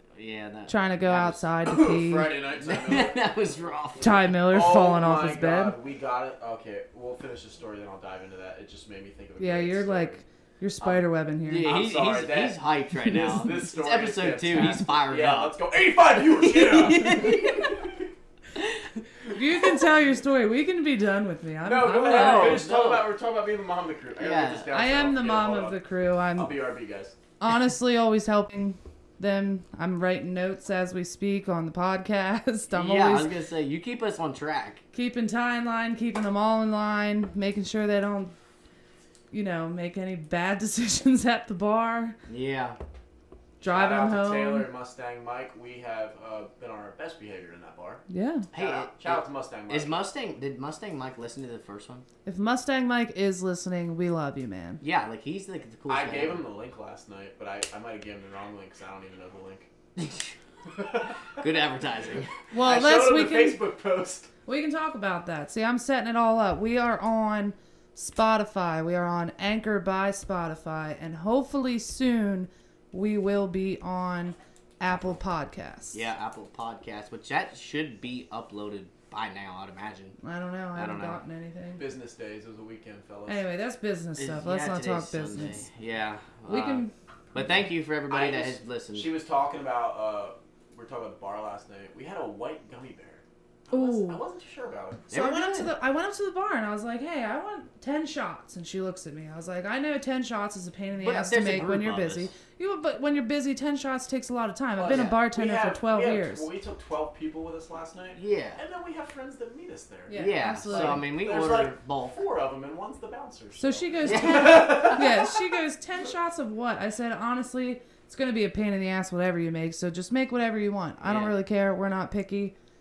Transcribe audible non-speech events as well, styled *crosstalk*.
Yeah. That, trying to go that was- *coughs* *laughs* outside to pee. Friday night. *laughs* *laughs* that was rough. Ty Miller falling oh off my his bed. God, We got it. Okay, we'll finish the story, then I'll dive into that. It just made me think of. A Yeah, great you're story. like you're spider webbing here. Yeah, I'm he's, sorry, he's, that- he's hyped *laughs* right This- now. This, story it's is episode two. He's fantastic. fired yeah, up. let's go. 85 viewers. *laughs* *laughs* Yeah. You can tell your story. We can be done with me. I'm, no, I'm go not- ahead. no, Finish talking no. about. We're talking about being the mom of the crew. I gotta Yeah. write this down I so am don't the forget. mom Hold of on. the crew. I'll I'm be RB guys. honestly always helping them. I'm writing notes as we speak on the podcast. *laughs* I'm yeah, I was always gonna say you keep us on track. keeping Ty in line, keeping them all in line, making sure they don't, you know, make any bad *laughs* decisions at the bar, Yeah, driving Shout them out home. To Taylor and Mustang Mike, we have uh, been on our best behavior in that bar. Yeah. Hey, Shout out, it- shout out it- to Mustang Mike. is Mustang? Did Mustang Mike listen to the first one? If Mustang Mike is listening, we love you, man. Yeah, like he's like the coolest. I guy gave him ever. the link last night, but I, I might have given him the wrong link because I don't even know the link. *laughs* Good advertising. *laughs* Well, I let's showed we him the can Facebook post. We can talk about that. See, I'm setting it all up. We are on Spotify. We are on Anchor by Spotify, and hopefully soon we will be on Apple Podcasts. yeah, Apple Podcast, which that should be uploaded by now, I'd imagine. I don't know. I, don't haven't know. gotten anything. Business days. It was a weekend, fellas. Anyway, that's business It's- stuff. Let's yeah, not today's talk business. Sunday. Yeah, We uh, can. But thank you for everybody I that just- has listened. She was talking about. Uh, we were talking about the bar last night. We had a white gummy bear. I, Ooh. was, I wasn't too sure about it. So They I were went up to good. the I went up to the bar and I was like, "Hey, I want ten shots." And she looks at me. I was like, "I know ten shots is a pain in the But ass to there's a make when group you're of busy. us. You but when you're busy, ten shots takes a lot of time. I've been Oh, yeah. a We We bartender had- for twelve we had- years. well, we took 12 people with us last night. yeah, And then we have friends that meet us there. Yeah, yeah. absolutely. So I mean, we There's ordered like both. four of them, and one's the bouncer. So she goes Yeah. ten. *laughs* yeah, she goes ten shots of what? I said honestly, it's gonna be a pain in the ass whatever you make. So just make whatever you want. I don't Yeah. really care. We're not picky.